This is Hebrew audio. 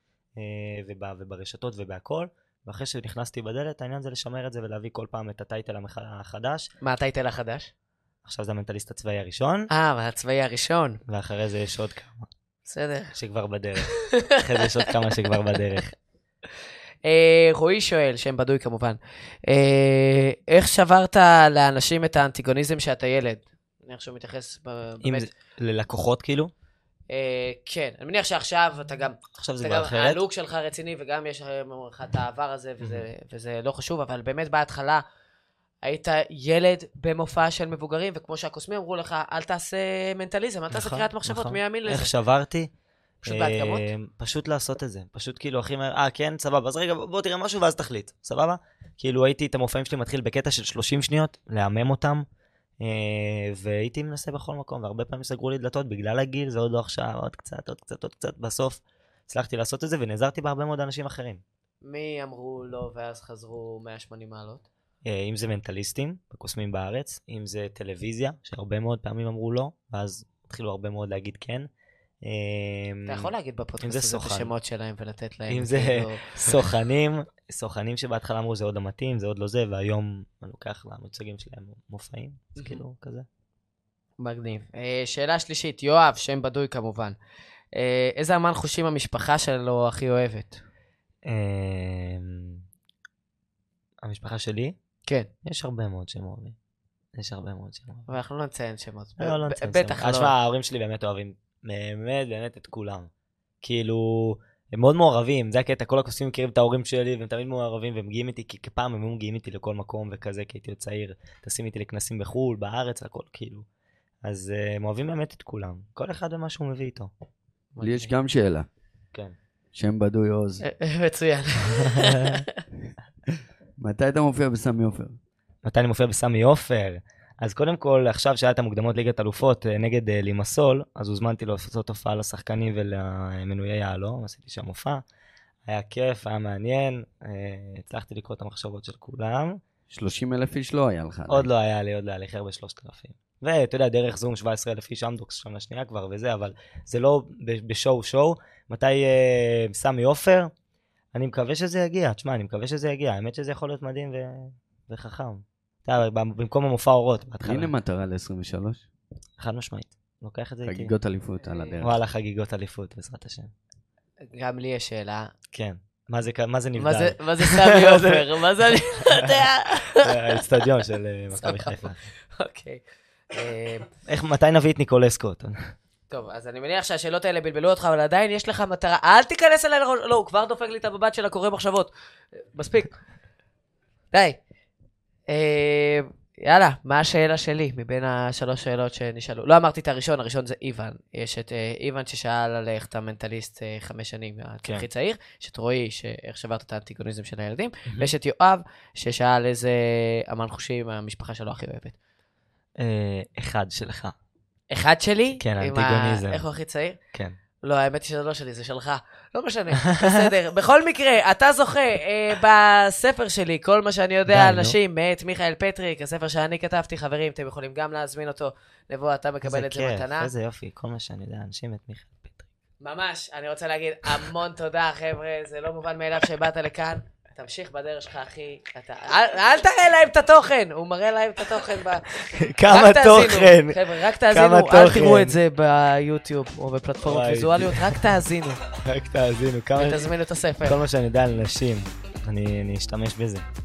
אה, וב, וברשתות ובהכל. ואחרי שנכנסתי בדלת, העניין זה לשמר את זה ולהביא כל פעם את הטייטל החדש. מה הטייטל החדש? עכשיו זה המנטליסט הצבאי הראשון, אה, הצבאי הראשון. ואחרי זה יש עוד כמה בסדר. שכבר בדרך. אחרי זה יש עוד כמה שכבר בדרך. אה, רועי שואל, שם בדוי כמובן, אה, איך שברת לאנשים את האנטיגוניזם שאתה ילד? אני מניח שהוא מתייחס באמת. ללקוחות כאילו, אה, כן, אני מניח שעכשיו אתה גם, עכשיו זה כבר אחרת. הלוק שלך רציני וגם יש לך את העבר הזה וזה, וזה לא חשוב, אבל באמת בהתחלה היית ילד במופע של מבוגרים, וכמו שהקוסמים אמרו לך, אל תעשה מנטליזם, אל תעשה נכון, קריאת מחשבות, נכון. מי יאמין לזה? איך שברתי? פשוט אה, בהדגמות? פשוט לעשות את זה. פשוט כאילו הכי מהר, אה כן, סבבה, אז רגע, בוא תראה משהו ואז תחליט, סבבה? כאילו הייתי, את המופעים שלי מתחיל בקטע של 30 שניות, להמם אותם, אה, והייתי מנסה בכל מקום, והרבה פעמים סגרו לי דלתות בגלל הגיל, זה עוד לא עכשיו, עוד קצת, עוד קצת, עוד קצת, בסוף הצלחתי לעשות את זה ונעזרתי בהרבה מאוד אנשים אחרים. מי אמרו לא ואז חזרו 180 מעלות? אה, אם זה מנטליסטים, הקוסמים בארץ, אם זה טלוויזיה, שהרבה מאוד פעמים אמרו לא, ואז התחילו הרבה מאוד להגיד כן. אה, אתה יכול להגיד בפודקאסט זה הזה את. השמות שלהם ולתת להם. אם זה כאילו- סוכנים, סוכנים שבהתחלה אמרו זה עוד המתאים, זה עוד לא זה, והיום אני לוקח למוצגים שלהם מופעים, אז Mhm. כאילו כזה. מגניב. אה, שאלה שלישית, יואב, שם בדוי כמובן. אה, איזה אמן חושים המשפחה שלו הכי אוהבת? אמ, המשפחה שלי, כן, יש הרבה מאוד שמות. יש הרבה מאוד שמות. אבל אנחנו לא נציין שמות. לא, לא נציין בטח שמות. לא. תשמע, ההורים שלי באמת אוהבים, באמת, באמת את כולם. כאילו, הם מאוד מעורבים, זה הקטע, כל הקוסמים מכירים את ההורים שלי, והם תמיד מעורבים, והם מגיעים איתי, כי כפעם הם היו מגיעים איתי לכל מקום וכזה, כי הייתי עוד צעיר, טסים איתי לכנסים בחו"ל, בארץ, הכל, כאילו. אז אה, הם אוהבים באמת את כולם. כל אחד ומה שהוא מביא איתו. לי יש גם שאלה. כן. שם בדוי עוז. אה, אה, מצוין. מתי אתה מופיע בסמי עופר? מתי אני מופיע בסמי עופר? אז קודם כל, עכשיו שהיה את המוקדמות ליגת אלופות אה, נגד אה, לימסול, אז הוזמנתי לעשות הופעה לשחקנים ולמנויי יהלום, עשיתי שם הופעה. היה כיף, היה מעניין, אה, הצלחתי לקרוא את המחשבות של כולם. 30 אלף איש לא היה לך. עוד לא היה לי, עוד לא היה לי הרבה 3,000. ואתה יודע, דרך זום 17 אלף איש אמדוקס שם לשנייה כבר וזה, אבל זה לא בשואו שואו. מתי אה, סמי עופר? אני מקווה שזה יגיע, תשמע, אני מקווה שזה יגיע, האמת שזה יכול להיות מדהים ו- וחכם. אתה יודע, במקום המופע אורות בהתחלה. הנה מטרה ל-23, חד משמעית. לוקח את זה איתי. חגיגות אליפות על הדרך. וואלה, חגיגות אליפות, בעזרת השם. גם לי יש שאלה. כן. מה זה, מה זה נבדל? מה זה- מה זה סמי עופר? מה זה אני לא יודע? זה האצטדיון של אה, מכבי חיפה. אוקיי. אה, איך, מתי נביא את ניקולסקו? טוב, אז אני מניח שהשאלות האלה בלבלו אותך, אבל עדיין יש לך מטרה. אל תיכנס אליי לראש... לא, הוא כבר דופק לי את המבט של הקורא מחשבות. מספיק. די. אה, יאללה, מה השאלה שלי מבין השלוש שאלות שנשאלו? לא אמרתי את הראשון, הראשון זה איוון. יש את אה, איוון ששאל על איך אתה מנטליסט אה, חמש שנים, כן. הכי צעיר. יש את רועי, שאיך שברת את האנטיגוניזם של הילדים. ויש את יואב, ששאל איזה אמן חושים המשפחה שלו הכי אוהבת. אחד שלך. אחד שלי? כן, האנטיגוניזם. ה- איך הוא הכי צעיר? כן. לא, האמת היא שזה לא שלי, זה שלך. לא משנה, בסדר. בכל מקרה, אתה זוכה אה, בספר שלי, כל מה שאני יודע על. נשים, מאת מיכאל פטריק, הספר שאני כתבתי, חברים, אתם יכולים גם להזמין אותו. לבוא, אתה מקבל את זה מתנה. איזה יופי, כל מה שאני יודע, אנשים את מיכאל פטריק. ממש, אני רוצה להגיד המון תודה, חבר'ה, זה לא מובן מאליו שבאת לכאן. תמשיך בדרך שלך, אחי. אתה... אל, אל תראה להם את התוכן, הוא מראה להם את התוכן ב... כמה תוכן! חבר'ה, רק תאזינו, אל. תראו את זה ביוטיוב או בפלטפורמות. ויזואליות, רק תאזינו רק תאזינו, כמה... ותזמינו את הספר. כל מה שאני יודע על נשים, אני אני אשתמש בזה.